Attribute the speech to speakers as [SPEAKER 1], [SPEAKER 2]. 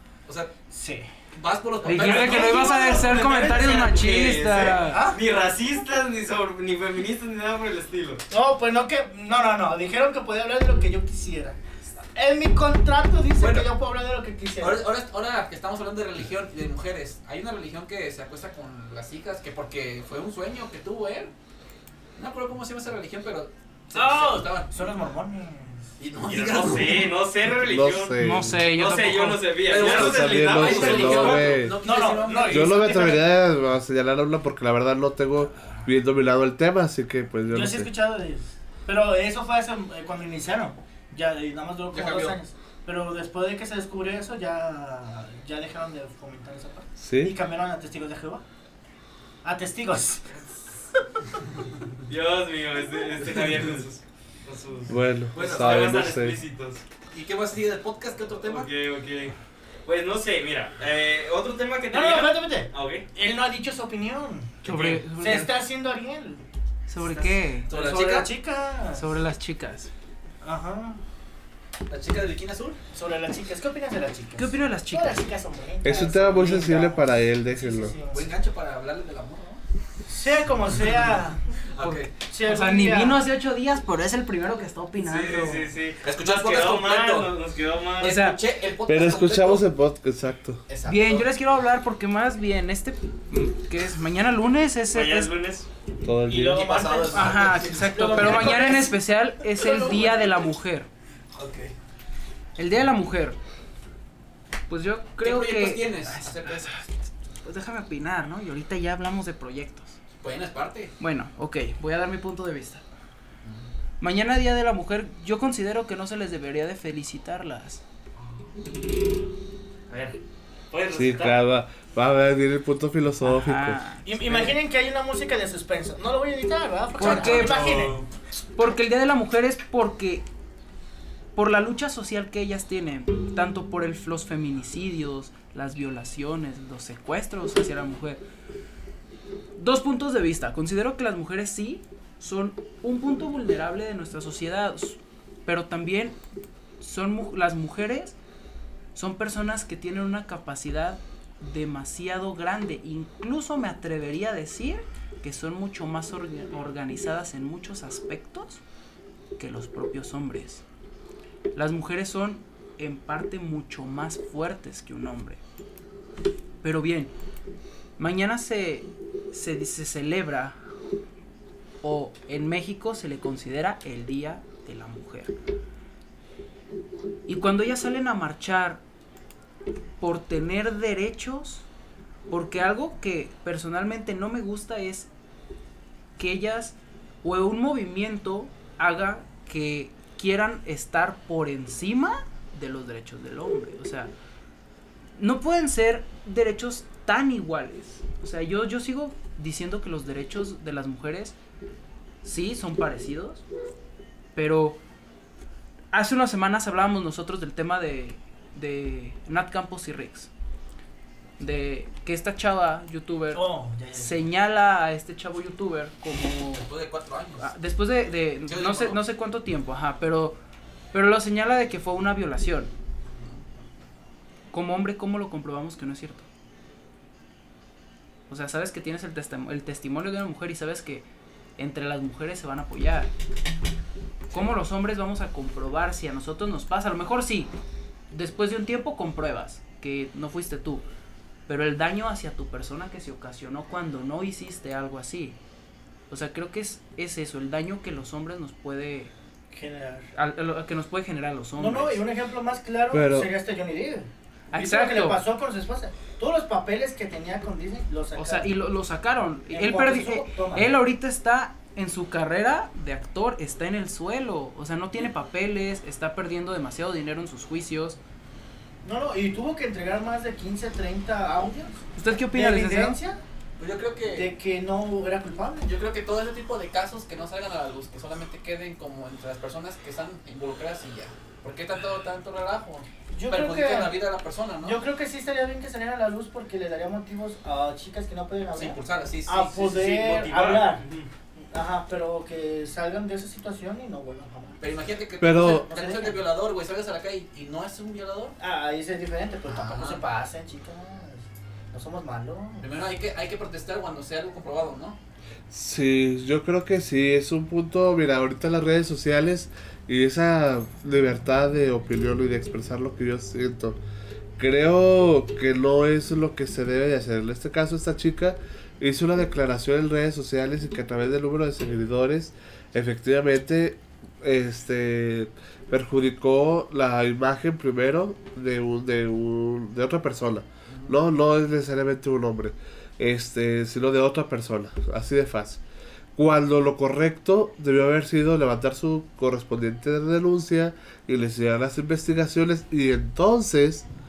[SPEAKER 1] O sea,
[SPEAKER 2] Sí.
[SPEAKER 1] vas por los papeles.
[SPEAKER 3] Dijiste que no ibas a hacer comentarios machistas.
[SPEAKER 2] Ah,
[SPEAKER 4] Ni racistas, ni, sobre- ni feministas, ni nada por el estilo.
[SPEAKER 2] No, pues no que. No, no, no. Dijeron que podía hablar de lo que yo quisiera. En mi contrato dice
[SPEAKER 1] Bueno.
[SPEAKER 2] que yo puedo hablar de lo que quisiera.
[SPEAKER 1] Ahora, ahora, ahora que estamos hablando de religión y de mujeres, hay una religión que se acuesta con las hijas, que porque fue un sueño que tuvo él. No me acuerdo cómo se llama esa religión, pero se,
[SPEAKER 4] Ah.
[SPEAKER 1] se acostaban.
[SPEAKER 2] Son los mormones.
[SPEAKER 1] Y no,
[SPEAKER 4] Yo
[SPEAKER 1] digas,
[SPEAKER 4] no sé, no sé religión.
[SPEAKER 5] No sé.
[SPEAKER 3] No sé, yo
[SPEAKER 4] No sé, yo
[SPEAKER 3] tampoco.
[SPEAKER 4] no sabía.
[SPEAKER 1] Pero
[SPEAKER 4] Yo no
[SPEAKER 1] bueno,
[SPEAKER 4] sé,
[SPEAKER 5] también
[SPEAKER 4] nada,
[SPEAKER 5] no
[SPEAKER 1] hay
[SPEAKER 4] yo
[SPEAKER 1] una
[SPEAKER 5] sé,
[SPEAKER 4] no-
[SPEAKER 1] religión,
[SPEAKER 5] güey.
[SPEAKER 1] no quise
[SPEAKER 2] No, no,
[SPEAKER 1] decir nombre.
[SPEAKER 2] no,
[SPEAKER 5] Yo no me
[SPEAKER 2] Disculpe,
[SPEAKER 5] atrevería a señalar uno porque la verdad no tengo bien dominado el tema, así que pues yo
[SPEAKER 2] Yo
[SPEAKER 5] no
[SPEAKER 2] sí he
[SPEAKER 5] sé.
[SPEAKER 2] escuchado de ellos. Pero eso fue hace, eh, cuando iniciaron. Ya eh, nada más duró
[SPEAKER 1] Ya
[SPEAKER 2] como dos
[SPEAKER 1] cambió.
[SPEAKER 2] años. Pero después de que se descubrió eso, ya, ya dejaron de fomentar esa parte. Y
[SPEAKER 5] ¿Sí?
[SPEAKER 2] cambiaron a testigos de Jehová. A testigos.
[SPEAKER 4] Dios mío, este, este Javier con sus. Con sus
[SPEAKER 5] Bueno, pues,
[SPEAKER 4] bueno,
[SPEAKER 5] sabe,
[SPEAKER 4] temas
[SPEAKER 5] no
[SPEAKER 4] tan
[SPEAKER 5] sé.
[SPEAKER 4] explícitos.
[SPEAKER 1] ¿Y qué más sigue del podcast? ¿Qué otro tema?
[SPEAKER 4] Ok, ok. Pues no sé, mira. Eh, otro tema que
[SPEAKER 2] No, no, no,
[SPEAKER 4] tenía.
[SPEAKER 2] espérate, espérate.
[SPEAKER 4] Ah, ok.
[SPEAKER 2] Él no ha dicho su opinión.
[SPEAKER 3] ¿Sobre,
[SPEAKER 2] Se
[SPEAKER 3] sobre,
[SPEAKER 2] está haciendo Ariel.
[SPEAKER 3] sobre qué?
[SPEAKER 1] ¿Sobre la
[SPEAKER 2] la
[SPEAKER 1] chica?
[SPEAKER 2] chica.
[SPEAKER 3] Sobre las chicas.
[SPEAKER 2] Ajá.
[SPEAKER 1] ¿La chica del bikini azul?
[SPEAKER 2] Sobre las chicas. ¿Qué opinas de las chicas?
[SPEAKER 3] ¿Qué opinan las
[SPEAKER 2] Todas
[SPEAKER 3] chicas?
[SPEAKER 2] Las chicas son bonitas,
[SPEAKER 5] Es un tema muy
[SPEAKER 2] son
[SPEAKER 5] sensible
[SPEAKER 2] lindas.
[SPEAKER 5] para él,
[SPEAKER 2] Sí, sí,
[SPEAKER 5] déjenlo.
[SPEAKER 2] sí.
[SPEAKER 1] Buen gancho para hablarle del amor, ¿no?
[SPEAKER 2] Sea como sea.
[SPEAKER 1] Ok.
[SPEAKER 2] si
[SPEAKER 3] o sea,
[SPEAKER 2] algún
[SPEAKER 3] ni
[SPEAKER 2] día-
[SPEAKER 3] vino hace ocho días, pero es el primero que está opinando.
[SPEAKER 4] Sí, sí, sí.
[SPEAKER 1] Escuchó el
[SPEAKER 4] Nos
[SPEAKER 1] podcast
[SPEAKER 4] quedó
[SPEAKER 1] completo. Pues,
[SPEAKER 4] mal, nos, nos quedó mal.
[SPEAKER 3] O sea,
[SPEAKER 1] Escuché el podcast
[SPEAKER 5] Pero escuchamos
[SPEAKER 1] completo.
[SPEAKER 5] el podcast, exacto.
[SPEAKER 1] Exacto.
[SPEAKER 3] Bien, yo les quiero hablar porque más bien este que es mañana lunes es,
[SPEAKER 4] Mañana es
[SPEAKER 1] pues.
[SPEAKER 3] es-
[SPEAKER 4] lunes.
[SPEAKER 5] Todo el
[SPEAKER 4] Y
[SPEAKER 5] día.
[SPEAKER 4] luego-
[SPEAKER 1] Y pasado es-
[SPEAKER 3] ajá, exacto, pero mañana en especial es el Día de la Mujer.
[SPEAKER 1] Ok.
[SPEAKER 3] El Día de la Mujer. Pues yo creo
[SPEAKER 1] ¿Qué proyectos
[SPEAKER 3] que
[SPEAKER 1] tienes? acerca de eso?
[SPEAKER 3] pues déjame opinar, ¿no? Y ahorita ya hablamos de proyectos.
[SPEAKER 1] Bueno, es parte.
[SPEAKER 3] Bueno, ok, voy a dar mi punto de vista. Mañana Día de la Mujer, yo considero que no se les debería de felicitarlas.
[SPEAKER 4] A ver. ¿Puedes
[SPEAKER 5] Sí,
[SPEAKER 4] recitar?
[SPEAKER 5] claro, va, va a ver, viene el punto filosófico.
[SPEAKER 3] Ajá.
[SPEAKER 2] Im- Imaginen que hay una música de suspenso. No lo voy a editar, ¿verdad?
[SPEAKER 3] ¿Por qué?
[SPEAKER 2] Imaginen.
[SPEAKER 3] Porque el Día de la Mujer es porque por la lucha social que ellas tienen, tanto por el, los feminicidios, las violaciones, los secuestros hacia la mujer. Dos puntos de vista. Considero que las mujeres sí son un punto vulnerable de nuestra sociedad, s- pero también son mu- las mujeres son personas que tienen una capacidad demasiado grande, incluso me atrevería a decir que son mucho más orga- organizadas en muchos aspectos que los propios hombres. Las mujeres son en parte mucho más fuertes que un hombre. Pero bien, mañana se, se, se celebra o en México se le considera el Día de la Mujer. Y cuando ellas salen a marchar por tener derechos, porque algo que personalmente no me gusta es que ellas o un movimiento haga que quieran estar por encima de los derechos del hombre. O sea, no pueden ser derechos tan iguales. O sea, yo, yo sigo diciendo que los derechos de las mujeres sí son parecidos, pero hace unas semanas hablábamos nosotros del tema de, de Nat Campos y Rix. De que esta chava, youtuber,
[SPEAKER 2] Oh, ya, ya.
[SPEAKER 3] señala a este chavo youtuber como
[SPEAKER 1] Después de cuatro años.
[SPEAKER 3] ah, después de, de-
[SPEAKER 1] Yo
[SPEAKER 3] no
[SPEAKER 1] digo,
[SPEAKER 3] sé
[SPEAKER 1] ¿no?
[SPEAKER 3] no sé cuánto tiempo ajá pero pero lo señala de que fue una violación como hombre cómo lo comprobamos que no es cierto o sea sabes que tienes el, testam- el testimonio de una mujer y sabes que entre las mujeres se van a apoyar. ¿Cómo los hombres vamos a comprobar si a nosotros nos pasa? A lo mejor sí, después de un tiempo compruebas que no fuiste tú, pero el daño hacia tu persona que se ocasionó cuando no hiciste algo así. O sea, creo que es, es eso, el daño que los hombres nos puede,
[SPEAKER 2] Generar.
[SPEAKER 3] al- a lo- que nos puede generar a los
[SPEAKER 2] No,
[SPEAKER 3] hombres.
[SPEAKER 2] no, y un ejemplo más claro
[SPEAKER 5] Pero-
[SPEAKER 2] sería este Johnny Depp.
[SPEAKER 3] Ah,
[SPEAKER 2] ¿Viste lo que le
[SPEAKER 3] exacto.
[SPEAKER 2] pasó con su esposa? Todos los papeles que tenía con Disney los sacó.
[SPEAKER 3] O sea, y lo, lo sacaron.
[SPEAKER 2] En
[SPEAKER 3] Él,
[SPEAKER 2] cuanto
[SPEAKER 3] perdi-
[SPEAKER 2] supo,
[SPEAKER 3] eh,
[SPEAKER 2] toma.
[SPEAKER 3] él ahorita está en su carrera de actor, está en el suelo. O sea, no tiene papeles, está perdiendo demasiado dinero en sus juicios.
[SPEAKER 2] No, no, y tuvo que entregar más de 15, 30 audios
[SPEAKER 3] ¿Usted qué
[SPEAKER 2] de
[SPEAKER 3] opina, licenciado?
[SPEAKER 2] evidencia
[SPEAKER 1] Pues yo creo que...
[SPEAKER 2] de que no era culpable.
[SPEAKER 1] Yo creo que todo ese tipo de casos que no salgan a la luz, que solamente queden como entre las personas que están involucradas y ya. ¿Por qué tanto, tanto relajo?
[SPEAKER 2] Yo creo
[SPEAKER 1] Perjudica la
[SPEAKER 2] que
[SPEAKER 1] vida de la persona, ¿no?
[SPEAKER 2] yo creo que sí estaría bien que saliera a la luz porque le daría motivos a chicas que no pueden
[SPEAKER 1] Sí,
[SPEAKER 2] hablar.
[SPEAKER 1] impulsar, sí, sí,
[SPEAKER 2] A
[SPEAKER 1] sí, sí, sí,
[SPEAKER 2] poder
[SPEAKER 1] motivar.
[SPEAKER 2] hablar. Ajá, pero que salgan de esa situación y no vuelvan a hablar.
[SPEAKER 1] Pero imagínate que
[SPEAKER 5] Pero-
[SPEAKER 1] tú eres el violador, güey, salgas a la calle y no es un violador.
[SPEAKER 2] Ah, ahí sí es diferente, pero tampoco
[SPEAKER 1] Ah.
[SPEAKER 2] se pasen, chicas. No somos malos.
[SPEAKER 1] Primero hay que, hay que protestar cuando sea algo comprobado, ¿no?
[SPEAKER 5] Sí, yo creo que sí, es un punto, mira, ahorita las redes sociales y esa libertad de opinión y de expresar lo que yo siento, creo que no es lo que se debe de hacer. En este caso, esta chica hizo una declaración en redes sociales y que a través del número de seguidores, efectivamente, este, perjudicó la imagen primero de, un, de, un, de otra persona. No, no es necesariamente un hombre este, sino de otra persona, así de fácil. Cuando lo correcto debió haber sido levantar su correspondiente denuncia y iniciar las investigaciones y entonces